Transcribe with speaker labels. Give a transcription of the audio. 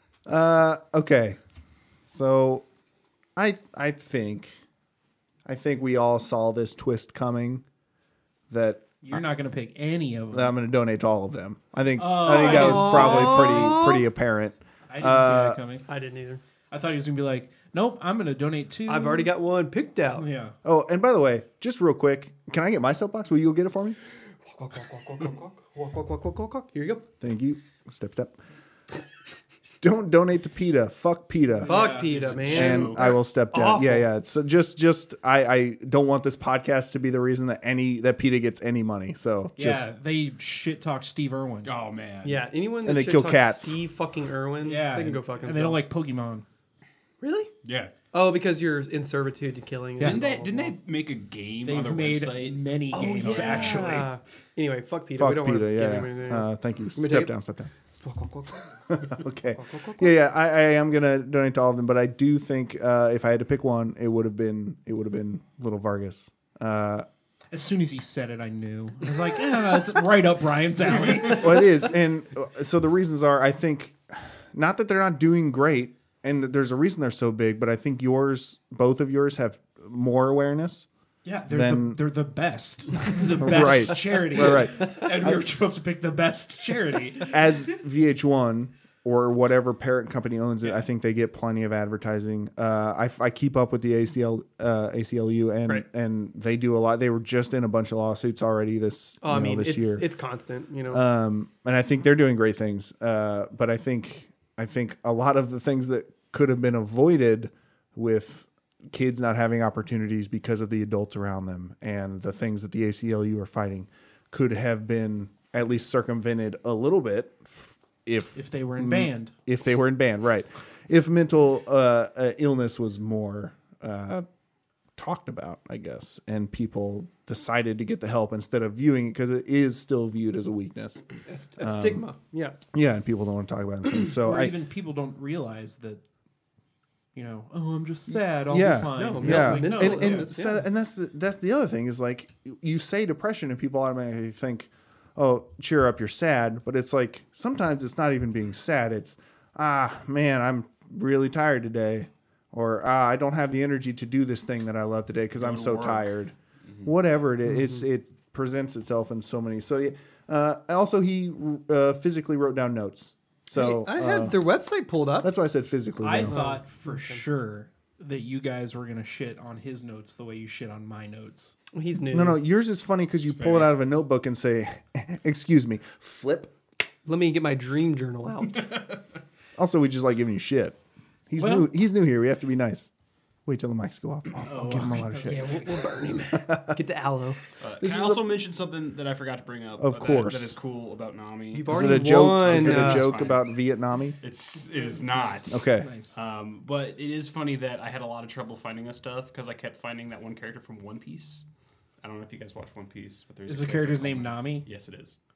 Speaker 1: Uh, okay. So, I I think, I think we all saw this twist coming. That
Speaker 2: You're not gonna pick any of them.
Speaker 1: that I'm going to donate to all of them. I think
Speaker 3: Oh,
Speaker 1: I think that was probably pretty pretty apparent.
Speaker 2: I didn't see
Speaker 1: uh,
Speaker 2: that coming.
Speaker 3: I didn't either.
Speaker 2: I thought he was gonna be like, nope. I'm gonna donate two.
Speaker 3: I've already got one picked out.
Speaker 2: Yeah.
Speaker 1: Oh, and by the way, just real quick, can I get my soapbox? Will you go get it for me?
Speaker 3: Walk, walk, walk, walk, walk, walk. Here you go.
Speaker 1: Thank you. Step step. Don't donate to PETA. Fuck PETA.
Speaker 3: Fuck
Speaker 2: Yeah,
Speaker 3: PETA, man.
Speaker 1: and I will step down.
Speaker 3: Awful.
Speaker 1: Yeah, yeah. So just, just I, I don't want this podcast to be the reason that any that PETA gets any money. So just
Speaker 2: yeah. They shit talk Steve Irwin.
Speaker 4: Oh man.
Speaker 3: Yeah, anyone that
Speaker 1: And they
Speaker 3: shit
Speaker 1: kill
Speaker 3: talks
Speaker 1: cats.
Speaker 3: Steve fucking Irwin,
Speaker 2: Yeah.
Speaker 3: they can go fuck
Speaker 2: And they don't
Speaker 3: themselves.
Speaker 2: like Pokemon.
Speaker 3: really?
Speaker 4: Yeah.
Speaker 3: Oh, because you're in servitude to killing.
Speaker 4: Didn't they didn't they make a game on
Speaker 2: They've
Speaker 4: their
Speaker 2: made
Speaker 4: website?
Speaker 2: many
Speaker 1: Oh,
Speaker 3: Oh,
Speaker 2: games
Speaker 4: yeah.
Speaker 2: actually.
Speaker 3: Anyway, fuck Peter. we
Speaker 1: fuck
Speaker 3: don't
Speaker 1: PETA.
Speaker 3: want to get
Speaker 1: Yeah.
Speaker 3: anybody
Speaker 1: Uh, thank you. Step
Speaker 3: take-
Speaker 1: down. Step down.
Speaker 3: Walk, walk, walk.
Speaker 1: Okay.
Speaker 3: Oh,
Speaker 1: Yeah, yeah. I, I am gonna donate to all of them, but I do think uh, if I had to pick one, it would have been it would have been Little Vargas. Uh,
Speaker 2: As soon as he said it, I knew. I was like, yeah, it's right up Ryan's alley.
Speaker 1: well, it is, and uh, so the reasons are I think not that they're not doing great, and that there's a reason they're so big, but I think yours, both of yours, have more awareness.
Speaker 2: Yeah, they're the,
Speaker 1: Then-
Speaker 2: they're the best, the best
Speaker 1: Right.
Speaker 2: charity.
Speaker 1: Right, right.
Speaker 2: And we were supposed to pick the best charity.
Speaker 1: as VH1 or whatever parent company owns it, I think they get plenty of advertising. Uh, I, I keep up with the ACL uh, ACLU and
Speaker 3: Right.
Speaker 1: and they do a lot. They were just in a bunch of lawsuits already this
Speaker 3: Oh, I
Speaker 1: you know,
Speaker 3: mean,
Speaker 1: this
Speaker 3: it's
Speaker 1: year.
Speaker 3: it's constant. You know,
Speaker 1: um, and I think they're doing great things. Uh, but I think I think a lot of the things that could have been avoided with kids not having opportunities because of the adults around them and the things that the ACLU are fighting could have been at least circumvented a little bit f- if
Speaker 2: if they were in band.
Speaker 1: if they were in band, right? If mental uh, uh, illness was more uh, talked about, I guess, and people decided to get the help instead of viewing it because it is still viewed as a weakness.
Speaker 3: A, st- a stigma. Yeah.
Speaker 1: Yeah, and people don't want to talk about it. So
Speaker 2: Or
Speaker 1: Oh, I,
Speaker 2: even people don't realize that, you know, oh, I'm just sad. I'll
Speaker 1: yeah,
Speaker 2: be fine.
Speaker 3: No,
Speaker 2: It's
Speaker 3: yeah.
Speaker 2: like, no,
Speaker 1: and, and,
Speaker 3: illness,
Speaker 1: so,
Speaker 3: yeah.
Speaker 1: and that's the that's the other thing is like you say depression and people automatically think, oh, cheer up, you're sad. But it's like sometimes it's not even being sad. It's ah, man, I'm really tired today, or ah, I don't have the energy to do this thing that I love today because I'm
Speaker 4: to
Speaker 1: so
Speaker 4: work.
Speaker 1: tired. Whatever it
Speaker 2: Mm-hmm.
Speaker 1: is, it's it presents itself in so many. So yeah, uh, also he uh, physically wrote down notes. So
Speaker 3: I
Speaker 1: uh,
Speaker 3: had their website pulled up.
Speaker 1: that's why I said physically.
Speaker 2: I
Speaker 1: though.
Speaker 2: thought for sure that you guys were gonna shit on his notes the way you shit on my notes.
Speaker 3: He's new.
Speaker 1: No, no, yours is funny because you pull it out of a notebook and say, "Excuse me, flip."
Speaker 3: Let me get my dream journal out.
Speaker 1: Also, we just like giving you shit. He's
Speaker 2: Well-
Speaker 1: new. He's new here. We have to be nice. Wait till the mics go off. I'll, I'll give him a lot of shit.
Speaker 3: yeah, we'll, we'll burn him. Get the aloe.
Speaker 4: Uh, can I also mention something that I forgot to bring up?
Speaker 1: Of
Speaker 4: uh, that-
Speaker 1: course.
Speaker 4: that is cool about Nami.
Speaker 3: You've
Speaker 1: Is
Speaker 3: already
Speaker 1: it a joke?
Speaker 3: won.
Speaker 1: is it a
Speaker 3: uh,
Speaker 1: joke
Speaker 4: Fine.
Speaker 1: about Vietnam?
Speaker 4: it's it is not
Speaker 1: Okay.
Speaker 2: Nice.
Speaker 4: Um, but it is funny that I had a lot of trouble finding this stuff because I kept finding that one character from One Piece. I don't know if you guys watch One Piece, but there's
Speaker 2: Is the character's
Speaker 4: name
Speaker 2: name Nami?
Speaker 4: Yes, it is.